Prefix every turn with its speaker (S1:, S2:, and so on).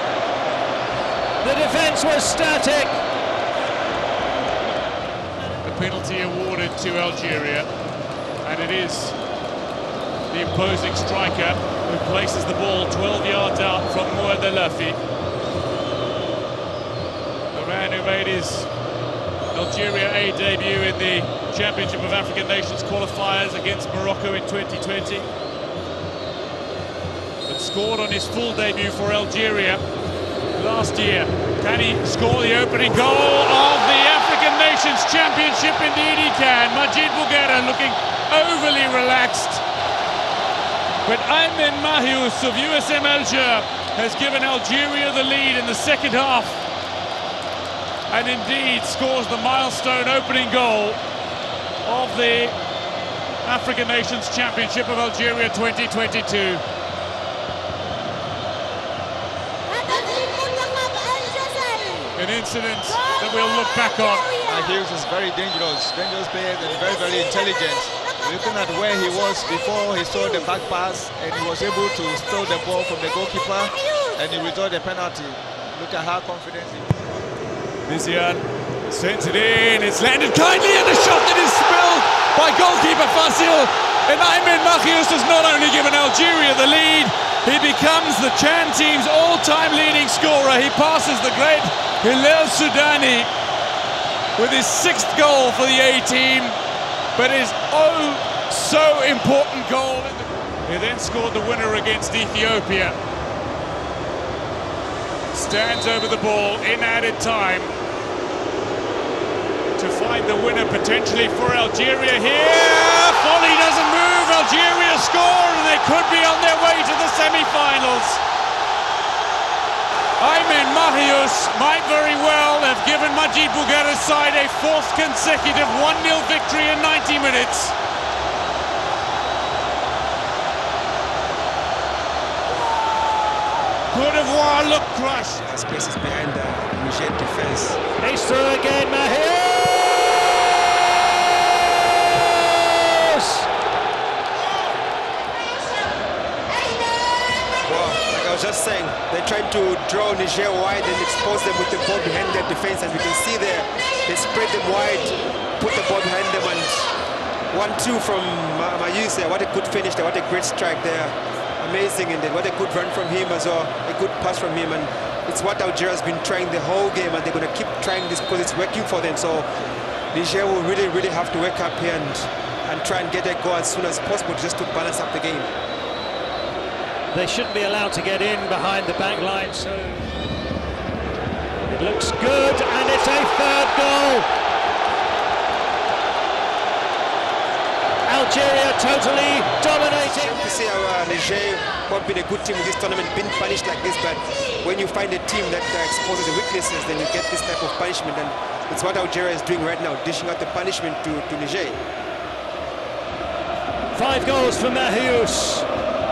S1: The defence was static.
S2: The penalty awarded to Algeria, and it is the imposing striker who places the ball 12 yards out from Mouad Lafi. The man who made his Algeria A debut in the Championship of African Nations qualifiers against Morocco in 2020. But scored on his full debut for Algeria last year. Can he score the opening goal of the African Nations Championship? Indeed he can. Majid Bouguerra looking overly relaxed. But Aymen Mahious of USM Alger has given Algeria the lead in the second half and indeed scores the milestone opening goal of the African Nations Championship of Algeria 2022. An incident that we'll look back on.
S3: Hughes is very dangerous, dangerous player and very, very intelligent. Looking at where he was before he saw the back pass and he was able to steal the ball from the goalkeeper and he resolved the penalty. Look at how confident he is.
S2: Mizian sends it in, it's landed kindly and a shot that is spilled by goalkeeper Fasil. And Aymen Mahious has not only given Algeria the lead, he becomes the CHAN team's all-time leading scorer. He passes the great Hillel Soudani with his sixth goal for the A team, but his oh so important goal. He then scored the winner against Ethiopia. Stands over the ball in added time to find the winner potentially for Algeria here. Folly doesn't move. Algeria score and they could be on their way to the semi-finals. Aymen Mahious might very well have given Majid Bouguerra's side a fourth consecutive 1-0 victory in 90 minutes. Cote d'Ivoire look crushed.
S4: Spaces behind the Niger defense.
S1: He's through again, Mahious!
S4: Well, like I was just saying, they tried to draw Niger wide and expose them with the ball behind their defense. As you can see there, they spread them wide, put the ball behind them, and one-two from Mahious there. What a good finish there! What a great strike there! Amazing indeed. What a good run from him as well. A good pass from him, and it's what Algeria has been trying the whole game, and they're going to keep trying this because it's working for them. So Niger will really, really have to wake up here and and try and get a goal as soon as possible just to balance up the game.
S1: They shouldn't be allowed to get in behind the back line, so it looks good, and it's a third goal. Algeria totally dominating.
S4: You see how uh, Niger not been a good team in this tournament, been punished like this, but when you find a team that uh, exposes the weaknesses, then you get this type of punishment, and it's what Algeria is doing right now, dishing out the punishment to, to Niger.
S1: Five goals for Mahious.